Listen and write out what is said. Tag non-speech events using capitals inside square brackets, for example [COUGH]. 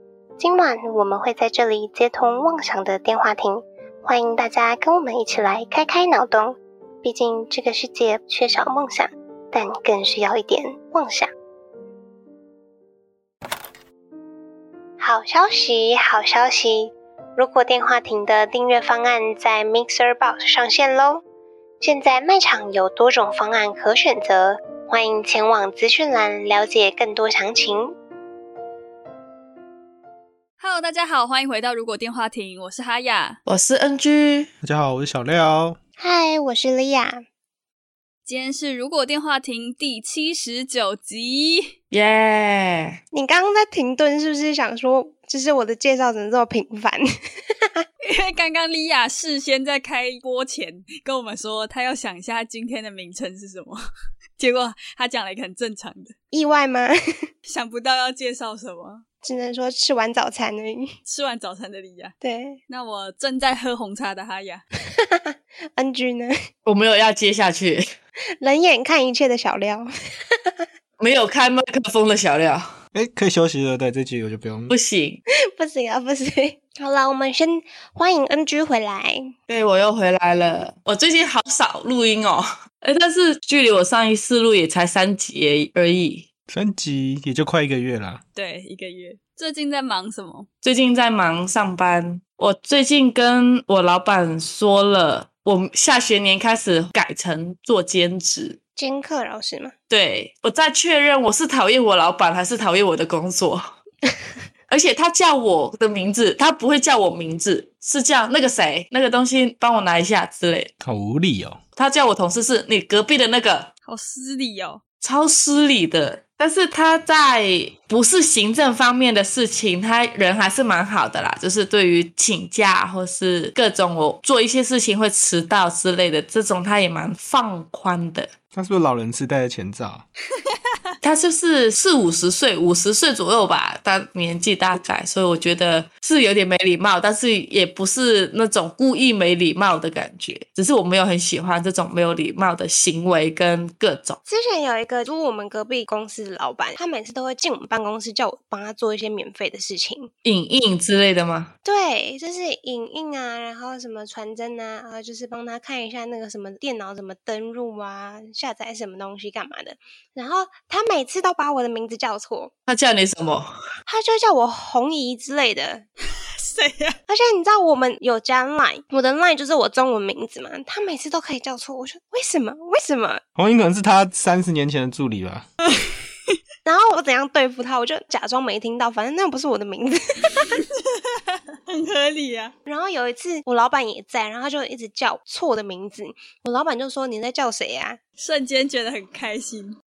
今晚我们会在这里接通妄想的电话亭，欢迎大家跟我们一起来开开脑洞。毕竟这个世界缺少梦想，但更需要一点妄想。好消息，好消息！如果电话亭的订阅方案在 Mixer Box 上线喽。现在卖场有多种方案可选择，欢迎前往资讯栏了解更多详情。 Hello，大家好，欢迎回到《如果电话亭》，我是哈雅。我是 NG，大家好，我是小廖。嗨，我是莉亚。今天是《如果电话亭》第七十九集，耶、你刚刚在停顿，是不是想说，就是我的介绍怎么这么频繁？ [LAUGHS] 因为刚刚莉亚事先在开播前跟我们说，她要想一下今天的名称是什么， [LAUGHS] 结果她讲了一个很正常的，意外吗？ [LAUGHS] 想不到要介绍什么。只能说吃完早餐而已。吃完早餐的莉亚，对那我正在喝红茶的哈雅， ，NG 呢？我没有要接下去，冷眼看一切的小廖，没有开麦克风的小廖，哎，可以休息了，对，这集我就不用不。行。 [LAUGHS] 不行啊，不行。好了，我们先欢迎 NG 回来。对我又回来了，我最近好少录音哦，哎，但是距离我上一次录也才三集而已。三集也就快一个月啦。对，一个月。最近在忙什么？最近在忙上班，我最近跟我老板说了，我下学年开始改成做兼职。兼课老师嘛，对我在确认我是讨厌我老板还是讨厌我的工作， [LAUGHS] 而且他叫我的名字，他不会叫我名字，是叫那个谁那个东西帮我拿一下之类的。好无力哦。他叫我同事是你隔壁的那个，好失礼哦。 [LAUGHS] 超失礼的。但是他在不是行政方面的事情，他人还是蛮好的啦。就是对于请假或是各种我做一些事情会迟到之类的，这种他也蛮放宽的。他是不是老人痴呆的前兆？他就是四五十岁，五十岁左右吧，他年纪大概，所以我觉得是有点没礼貌，但是也不是那种故意没礼貌的感觉，只是我没有很喜欢这种没有礼貌的行为跟各种。之前有一个租我们隔壁公司的老板，他每次都会进我们办公室叫我帮他做一些免费的事情。影印之类的吗？对，就是影印啊，然后什么传真啊，然后就是帮他看一下那个什么电脑怎么登录啊，下载什么东西干嘛的。然后他每次都把我的名字叫错，他叫你什么？他就叫我红姨之类的。谁呀、而且你知道我们有加 line，我的 line 就是我中文名字嘛，他每次都可以叫错，我说为什么？为什么？红英可能是他三十年前的助理吧。然后我怎样对付他？我就假装没听到，反正那不是我的名字。 [LAUGHS] 很合理啊。然后有一次我老板也在，然后他就一直叫错我的名字，我老板就说你在叫谁啊呀、瞬间觉得很开心。